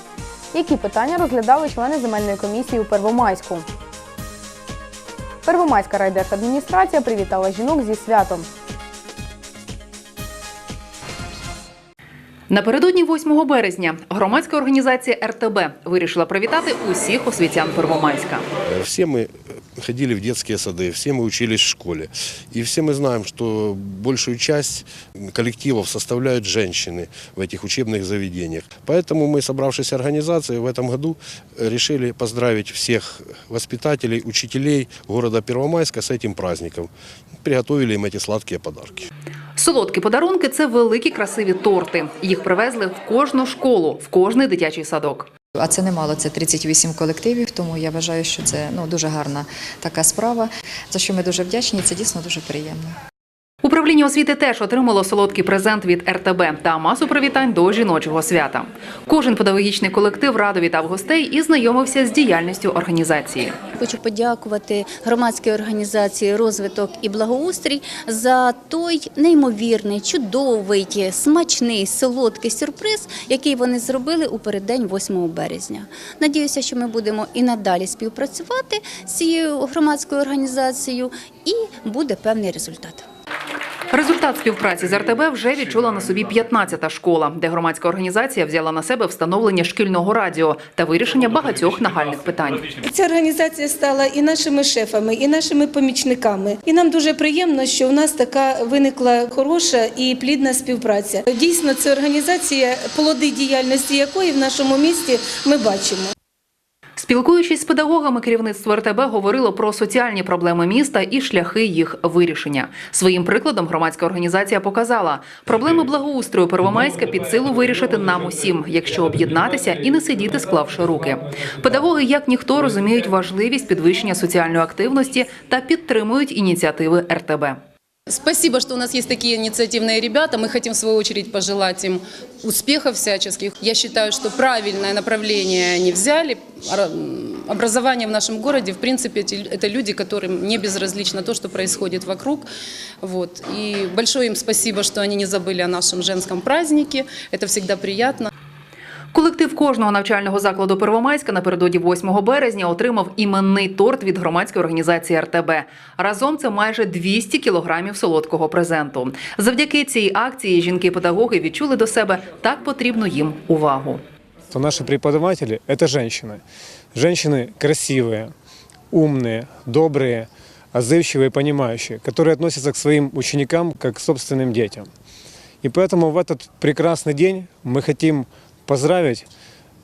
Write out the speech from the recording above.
Які питання розглядали члени земельної комісії у Первомайську? Первомайська райдержадміністрація привітала жінок зі святом. Напередодні 8 березня громадська організація РТБ вирішила привітати усіх освітян Первомайська. Все мы ходили в детские сады, все мы учились в школе. И все мы знаем, что большую часть коллективов составляют женщины в этих учебных заведениях. Поэтому мы, собравшись организацией, в этом году решили поздравить всех воспитателей, учителей города Первомайска с этим праздником. Приготовили им эти сладкие подарки. Солодкі подарунки це великі красиві торти. Їх привезли в кожну школу, в кожний дитячий садок. А це немало, це 38 колективів, тому я вважаю, що це ну, дуже гарна така справа, за що ми дуже вдячні, це дійсно дуже приємно. Управління освіти теж отримало солодкий презент від РТБ та масу привітань до жіночого свята. Кожен педагогічний колектив радо вітав гостей і знайомився з діяльністю організації. Хочу подякувати громадській організації розвиток і благоустрій за той неймовірний, чудовий, смачний, солодкий сюрприз, який вони зробили у переддень 8 березня. Надіюся, що ми будемо і надалі співпрацювати з цією громадською організацією, і буде певний результат. Результат співпраці з РТБ вже відчула на собі 15-та школа, де громадська організація взяла на себе встановлення шкільного радіо та вирішення багатьох нагальних питань. Ця організація стала і нашими шефами, і нашими помічниками. І нам дуже приємно, що у нас така виникла хороша і плідна співпраця. Дійсно, це організація, плоди діяльності якої в нашому місті ми бачимо. Спілкуючись з педагогами, керівництво РТБ говорило про соціальні проблеми міста і шляхи їх вирішення. Своїм прикладом громадська організація показала, проблеми благоустрою Первомайська під силу вирішити нам усім, якщо об'єднатися і не сидіти, склавши руки. Педагоги, як ніхто, розуміють важливість підвищення соціальної активності та підтримують ініціативи РТБ. Спасибо, что у нас есть такие инициативные ребята. Мы хотим, в свою очередь, пожелать им успехов всяческих. Я считаю, что правильное направление они взяли. Образование в нашем городе, в принципе, это люди, которым не безразлично то, что происходит вокруг. Вот. И большое им спасибо, что они не забыли о нашем женском празднике. Это всегда приятно. Колектив кожного навчального закладу Первомайська напередодні 8 березня отримав іменний торт від громадської організації РТБ. Разом це майже 200 кілограмів солодкого презенту. Завдяки цій акції жінки-педагоги відчули до себе так потрібну їм увагу. То наші преподавателі це жінки. Жінки красиві, умні, добрі, озивчиві, розуміючі, які відносяться к своїм ученикам як к собственним дітям. І поэтому в этот прекрасний день ми хотим поздравить